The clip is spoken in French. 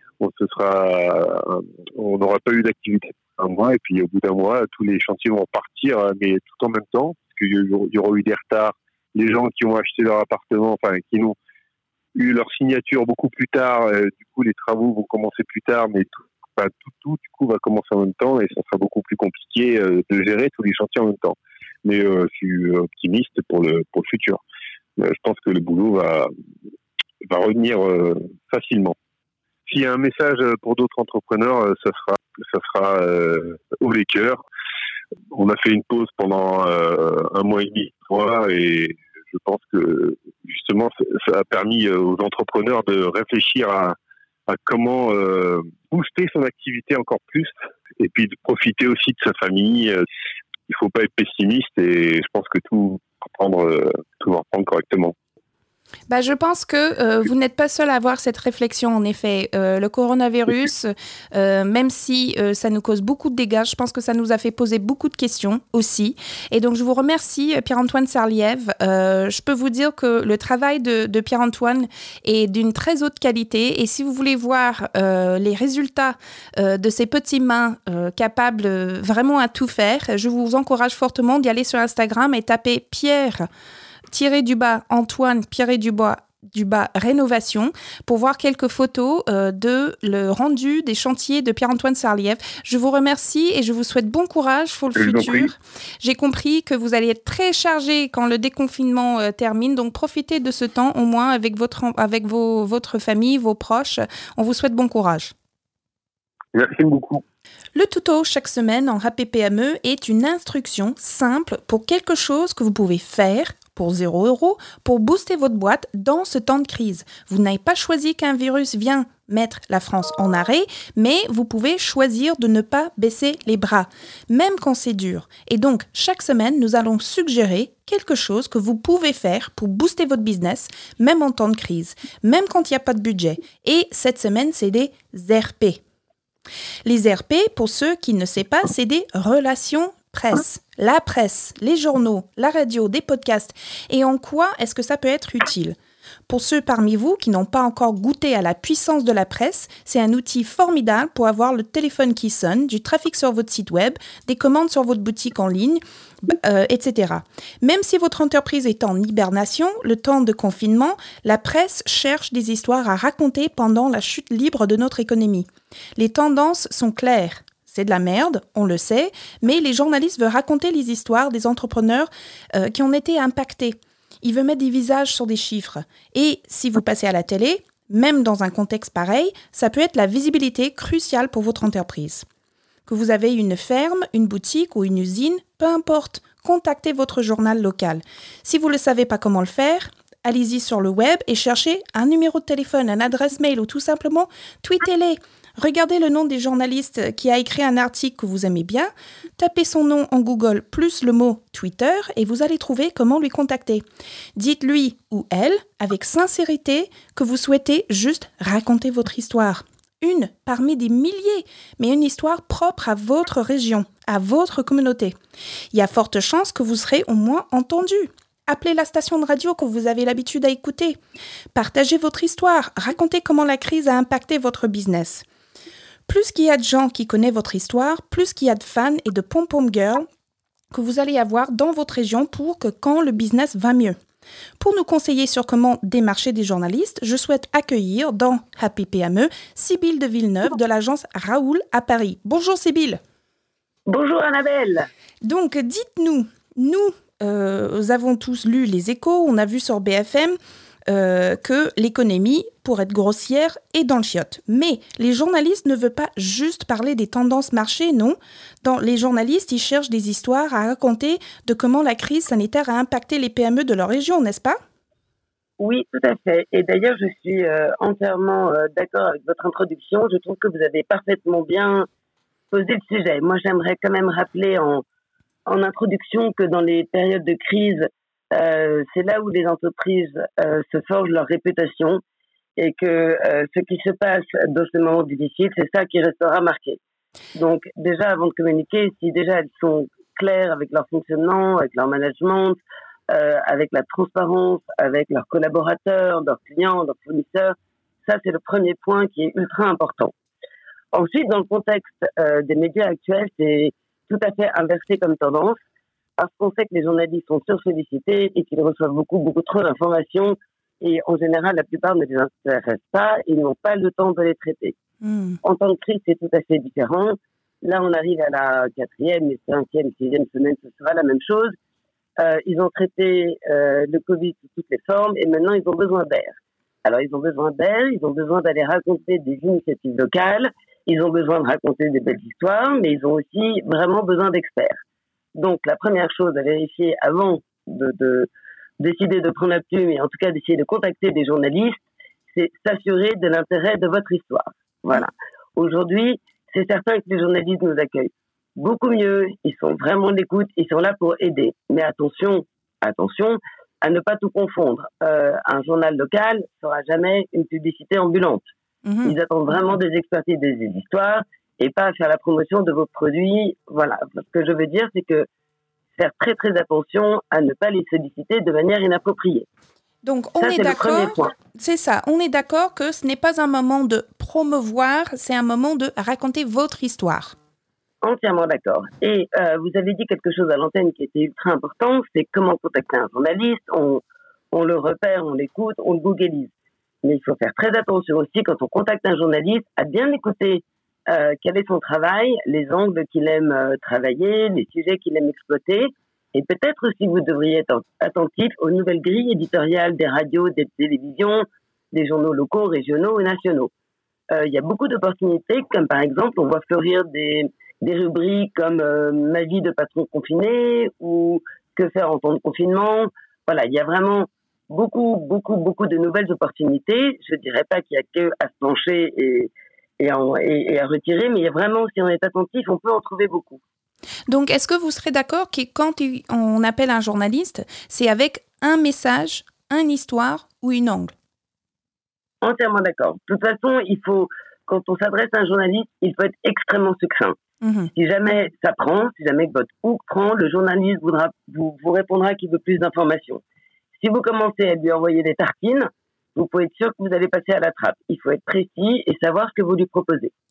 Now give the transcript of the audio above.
on se sera, on n'aura pas eu d'activité un mois et puis au bout d'un mois, tous les chantiers vont partir, mais tout en même temps qu'il y aura eu des retards. Les gens qui ont acheté leur appartement, enfin, qui ont eu leur signature beaucoup plus tard, euh, du coup, les travaux vont commencer plus tard, mais tout, tout, tout, du coup, va commencer en même temps et ça sera beaucoup plus compliqué euh, de gérer tous les chantiers en même temps. Mais euh, je suis optimiste pour le, pour le futur. je pense que le boulot va, va revenir facilement. S'il y a un message pour d'autres entrepreneurs, ça sera, ça sera au les cœurs on a fait une pause pendant euh, un mois et demi, et je pense que justement ça a permis euh, aux entrepreneurs de réfléchir à, comment euh, booster son activité encore plus et puis de profiter aussi de sa famille. Il faut pas être pessimiste et je pense que tout va tout va reprendre correctement. Bah, je pense que euh, vous n'êtes pas seul à avoir cette réflexion, en effet. Euh, le coronavirus, euh, même si ça nous cause beaucoup de dégâts, je pense que ça nous a fait poser beaucoup de questions aussi. Et donc, je vous remercie, Pierre-Antoine Sarliève. je peux vous dire que le travail de, de Pierre-Antoine est d'une très haute qualité. Et si vous voulez voir les résultats de ces petits mains capables vraiment à tout faire, je vous encourage fortement d'y aller sur Instagram et taper Pierre tiré du bas Antoine Pierre du bois du bas rénovation pour voir quelques photos euh, de le rendu des chantiers de Pierre-Antoine Sarliève. Je vous remercie et je vous souhaite bon courage pour le futur. J'ai compris que vous allez être très chargé quand le déconfinement euh, termine, donc profitez de ce temps au moins avec votre avec vos, votre famille, vos proches. On vous souhaite bon courage. Merci beaucoup. Le tuto chaque semaine en RAPPME est une instruction simple pour quelque chose que vous pouvez faire pour 0 euros pour booster votre boîte dans ce temps de crise. Vous n'avez pas choisi qu'un virus vient mettre la France en arrêt, mais vous pouvez choisir de ne pas baisser les bras, même quand c'est dur. Et donc, chaque semaine, nous allons suggérer quelque chose que vous pouvez faire pour booster votre business, même en temps de crise, même quand il n'y a pas de budget. Et cette semaine, c'est des RP. Les RP, pour ceux qui ne savent pas, c'est des relations presse, la presse, les journaux, la radio, des podcasts, et en quoi est-ce que ça peut être utile? Pour ceux parmi vous qui n'ont pas encore goûté à la puissance de la presse, c'est un outil formidable pour avoir le téléphone qui sonne, du trafic sur votre site web, des commandes sur votre boutique en ligne, euh, etc. Même si votre entreprise est en hibernation, le temps de confinement, la presse cherche des histoires à raconter pendant la chute libre de notre économie. Les tendances sont claires. C'est de la merde, on le sait, mais les journalistes veulent raconter les histoires des entrepreneurs euh, qui ont été impactés. Ils veulent mettre des visages sur des chiffres. Et si vous passez à la télé, même dans un contexte pareil, ça peut être la visibilité cruciale pour votre entreprise. Que vous avez une ferme, une boutique ou une usine, peu importe, contactez votre journal local. Si vous ne savez pas comment le faire, allez-y sur le web et cherchez un numéro de téléphone, une adresse mail ou tout simplement tweetez-les. Regardez le nom des journalistes qui a écrit un article que vous aimez bien, tapez son nom en Google plus le mot Twitter et vous allez trouver comment lui contacter. Dites-lui ou elle, avec sincérité, que vous souhaitez juste raconter votre histoire. Une parmi des milliers, mais une histoire propre à votre région, à votre communauté. Il y a forte chance que vous serez au moins entendu. Appelez la station de radio que vous avez l'habitude à écouter. Partagez votre histoire, racontez comment la crise a impacté votre business. Plus qu'il y a de gens qui connaissent votre histoire, plus qu'il y a de fans et de pom-pom girls que vous allez avoir dans votre région pour que quand le business va mieux. Pour nous conseiller sur comment démarcher des journalistes, je souhaite accueillir dans Happy PME Sybille de Villeneuve de l'agence Raoul à Paris. Bonjour Sybille. Bonjour Annabelle. Donc dites-nous, nous euh, avons tous lu les échos, on a vu sur BFM euh, que l'économie, pour être grossière, est dans le chiotte. Mais les journalistes ne veulent pas juste parler des tendances marché, non. Les journalistes, ils cherchent des histoires à raconter de comment la crise sanitaire a impacté les PME de leur région, n'est-ce pas? Oui, tout à fait. Et d'ailleurs, je suis euh, entièrement euh, d'accord avec votre introduction. Je trouve que vous avez parfaitement bien posé le sujet. Moi, j'aimerais quand même rappeler en introduction que dans les périodes de crise, euh, c'est là où les entreprises euh, se forgent leur réputation et que euh, ce qui se passe dans ce moment difficile, c'est ça qui restera marqué. Donc déjà, avant de communiquer, si déjà elles sont claires avec leur fonctionnement, avec leur management, avec la transparence, avec leurs collaborateurs, leurs clients, leurs fournisseurs, ça c'est le premier point qui est ultra important. Ensuite, dans le contexte des médias actuels, c'est tout à fait inversé comme tendance parce qu'on sait que les journalistes sont sursollicités et qu'ils reçoivent beaucoup, beaucoup trop d'informations. Et en général, la plupart ne les intéressent pas et n'ont pas le temps de les traiter. Hmm. En temps de crise, c'est tout à fait différent. Là, on arrive à la quatrième, cinquième, sixième semaine, ce sera la même chose. Euh, ils ont traité euh, le Covid sous toutes les formes et maintenant, ils ont besoin d'air. Alors, ils ont besoin d'air, ils ont besoin d'aller raconter des initiatives locales, ils ont besoin de raconter des belles histoires, mais ils ont aussi vraiment besoin d'experts. Donc, la première chose à vérifier avant de, de décider de prendre la plume et en tout cas d'essayer de contacter des journalistes, c'est s'assurer de l'intérêt de votre histoire. Voilà. Aujourd'hui, c'est certain que les journalistes nous accueillent beaucoup mieux. Ils sont vraiment d'écoute. Ils sont là pour aider. Mais attention, attention à ne pas tout confondre. Euh, un journal local ne sera jamais une publicité ambulante. Mhm. Ils attendent vraiment des expertises, des histoires et pas à faire la promotion de vos produits. Voilà. Ce que je veux dire, c'est que faire très très attention à ne pas les solliciter de manière inappropriée. Donc on est, d'accord, c'est ça, on est d'accord que ce n'est pas un moment de promouvoir, c'est un moment de raconter votre histoire. Entièrement d'accord. Et euh, vous avez dit quelque chose à l'antenne qui était ultra important, c'est comment contacter un journaliste, on, on le repère, on l'écoute, on le googlise. Mais il faut faire très attention aussi quand on contacte un journaliste à bien écouter euh, quel est son travail, les angles qu'il aime euh, travailler, les sujets qu'il aime exploiter. Et peut-être aussi vous devriez être attentif aux nouvelles grilles éditoriales des radios, des télévisions, des journaux locaux, régionaux et nationaux. Euh, il y a beaucoup d'opportunités, comme par exemple, on voit fleurir des, des rubriques comme Ma vie de patron confiné ou Que faire en temps de confinement. Voilà, il y a vraiment beaucoup, beaucoup, beaucoup de nouvelles opportunités. Je dirais pas qu'il y a que à se pencher et, et, à retirer, mais vraiment, si on est attentif, on peut en trouver beaucoup. Donc, est-ce que vous serez d'accord que quand on appelle un journaliste, c'est avec un message, une histoire ou une angle? Entièrement d'accord. De toute façon, il faut, quand on s'adresse à un journaliste, il faut être extrêmement succinct. Mhm. Si jamais ça prend, si jamais votre hook prend, le journaliste voudra, vous, vous répondra qu'il veut plus d'informations. Si vous commencez à lui envoyer des tartines, vous pouvez être sûr que vous allez passer à la trappe. Il faut être précis et savoir ce que vous lui proposez.